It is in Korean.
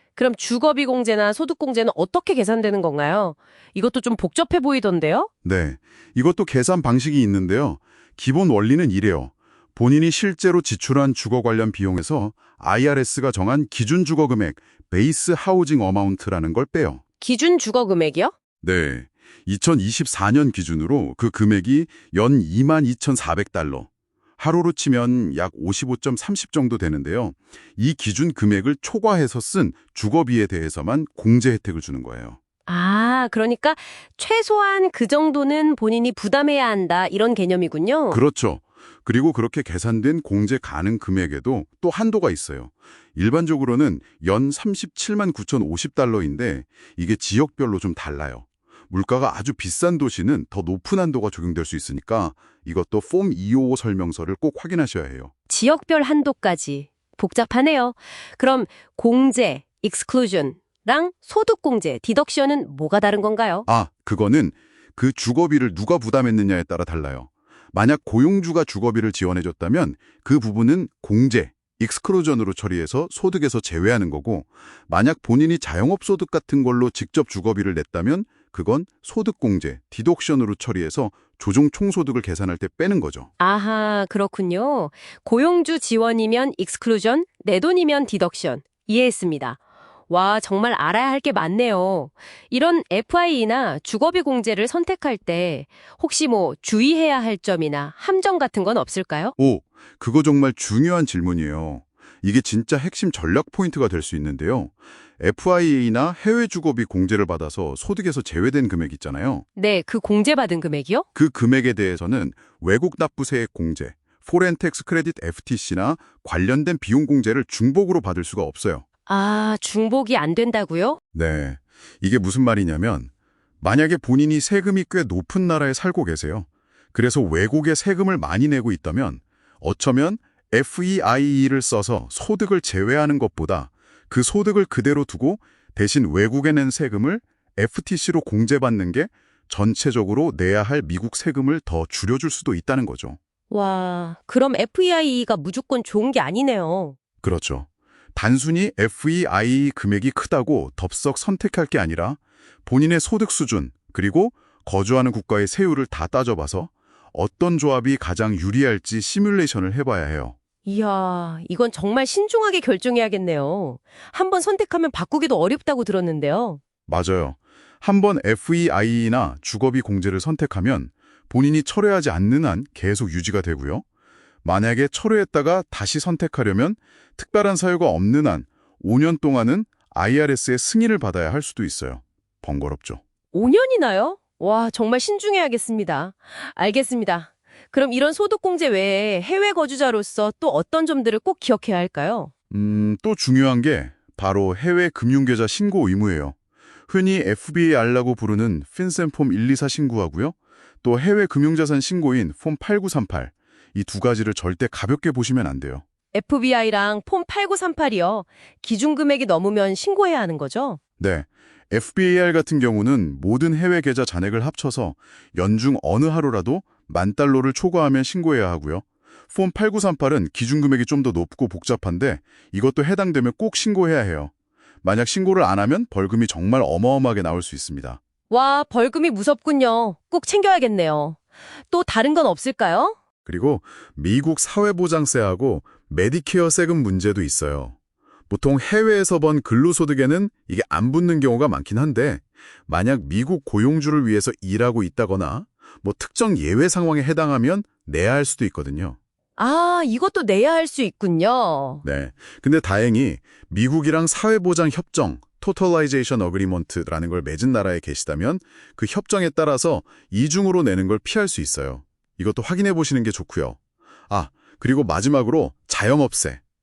그럼 주거비 공제나 소득 공제는 어떻게 계산되는 건가요? 이것도 좀 복잡해 보이던데요? 네, 이것도 계산 방식이 있는데요. 기본 원리는 이래요. 본인이 실제로 지출한 주거 관련 비용에서 IRS가 정한 기준 주거 금액, 베이스 하우징 어마운트라는 걸 빼요. 기준 주거 금액이요? 네. 2024년 기준으로 그 금액이 연 22,400달러. 하루로 치면 약 55.30 정도 되는데요. 이 기준 금액을 초과해서 쓴 주거비에 대해서만 공제 혜택을 주는 거예요. 아, 그러니까 최소한 그 정도는 본인이 부담해야 한다 이런 개념이군요. 그렇죠. 그리고 그렇게 계산된 공제 가능 금액에도 또 한도가 있어요. 일반적으로는 연 37만 9,050달러인데 이게 지역별로 좀 달라요. 물가가 아주 비싼 도시는 더 높은 한도가 적용될 수 있으니까 이것도 폼 255 설명서를 꼭 확인하셔야 해요. 지역별 한도까지 복잡하네요. 그럼 공제, exclusion랑 소득공제, 디덕션은 뭐가 다른 건가요? 아, 그거는 그 주거비를 누가 부담했느냐에 따라 달라요. 만약 고용주가 주거비를 지원해줬다면 그 부분은 공제, 익스크루전으로 처리해서 소득에서 제외하는 거고 만약 본인이 자영업 소득 같은 걸로 직접 주거비를 냈다면 그건 소득공제, 디덕션으로 처리해서 조정 총소득을 계산할 때 빼는 거죠. 아하, 그렇군요. 고용주 지원이면 익스클루전, 내 돈이면 디덕션. 이해했습니다. 와, 정말 알아야 할 게 많네요. 이런 FIE나 주거비 공제를 선택할 때 혹시 뭐 주의해야 할 점이나 함정 같은 건 없을까요? 오, 그거 정말 중요한 질문이에요. 이게 진짜 핵심 전략 포인트가 될 수 있는데요. FIA나 해외 주거비 공제를 받아서 소득에서 제외된 금액 있잖아요. 네, 그 공제받은 금액이요? 그 금액에 대해서는 외국 납부세액 공제, 포렌 텍스 크레딧 FTC나 관련된 비용 공제를 중복으로 받을 수가 없어요. 아, 중복이 안 된다고요? 네. 이게 무슨 말이냐면 만약에 본인이 세금이 꽤 높은 나라에 살고 계세요. 그래서 외국에 세금을 많이 내고 있다면 어쩌면 FEIE를 써서 소득을 제외하는 것보다 그 소득을 그대로 두고 대신 외국에 낸 세금을 FTC로 공제받는 게 전체적으로 내야 할 미국 세금을 더 줄여줄 수도 있다는 거죠. 와, 그럼 FEI가 무조건 좋은 게 아니네요. 그렇죠. 단순히 FEI 금액이 크다고 덥석 선택할 게 아니라 본인의 소득 수준 그리고 거주하는 국가의 세율을 다 따져봐서 어떤 조합이 가장 유리할지 시뮬레이션을 해봐야 해요. 이야, 이건 정말 신중하게 결정해야겠네요. 한번 선택하면 바꾸기도 어렵다고 들었는데요. 맞아요. 한번 FEI나 주거비 공제를 선택하면 본인이 철회하지 않는 한 계속 유지가 되고요. 만약에 철회했다가 다시 선택하려면 특별한 사유가 없는 한 5년 동안은 IRS의 승인을 받아야 할 수도 있어요. 번거롭죠. 5년이나요? 와, 정말 신중해야겠습니다. 알겠습니다. 그럼 이런 소득공제 외에 해외 거주자로서 또 어떤 점들을 꼭 기억해야 할까요? 음, 또 중요한 게 바로 해외 금융계좌 신고 의무예요. 흔히 FBAR라고 부르는 핀센폼 124 신고하고요. 또 해외 금융자산 신고인 폼 8938. 이 두 가지를 절대 가볍게 보시면 안 돼요. FBI랑 폼 8938이요. 기준 금액이 넘으면 신고해야 하는 거죠? 네. FBAR 같은 경우는 모든 해외 계좌 잔액을 합쳐서 연중 어느 하루라도 만 달러를 초과하면 신고해야 하고요. 폼 8938은 기준 금액이 좀 더 높고 복잡한데 이것도 해당되면 꼭 신고해야 해요. 만약 신고를 안 하면 벌금이 정말 어마어마하게 나올 수 있습니다. 와, 벌금이 무섭군요. 꼭 챙겨야겠네요. 또 다른 건 없을까요? 그리고 미국 사회보장세하고 메디케어 세금 문제도 있어요. 보통 해외에서 번 근로소득에는 이게 안 붙는 경우가 많긴 한데 만약 미국 고용주를 위해서 일하고 있다거나 뭐 특정 예외 상황에 해당하면 내야 할 수도 있거든요. 아, 이것도 내야 할 수 있군요. 네. 근데 다행히 미국이랑 사회보장 협정, 토탈라이제이션 어그리먼트라는 걸 맺은 나라에 계시다면 그 협정에 따라서 이중으로 내는 걸 피할 수 있어요. 이것도 확인해 보시는 게 좋고요. 아, 그리고 마지막으로 자영업세.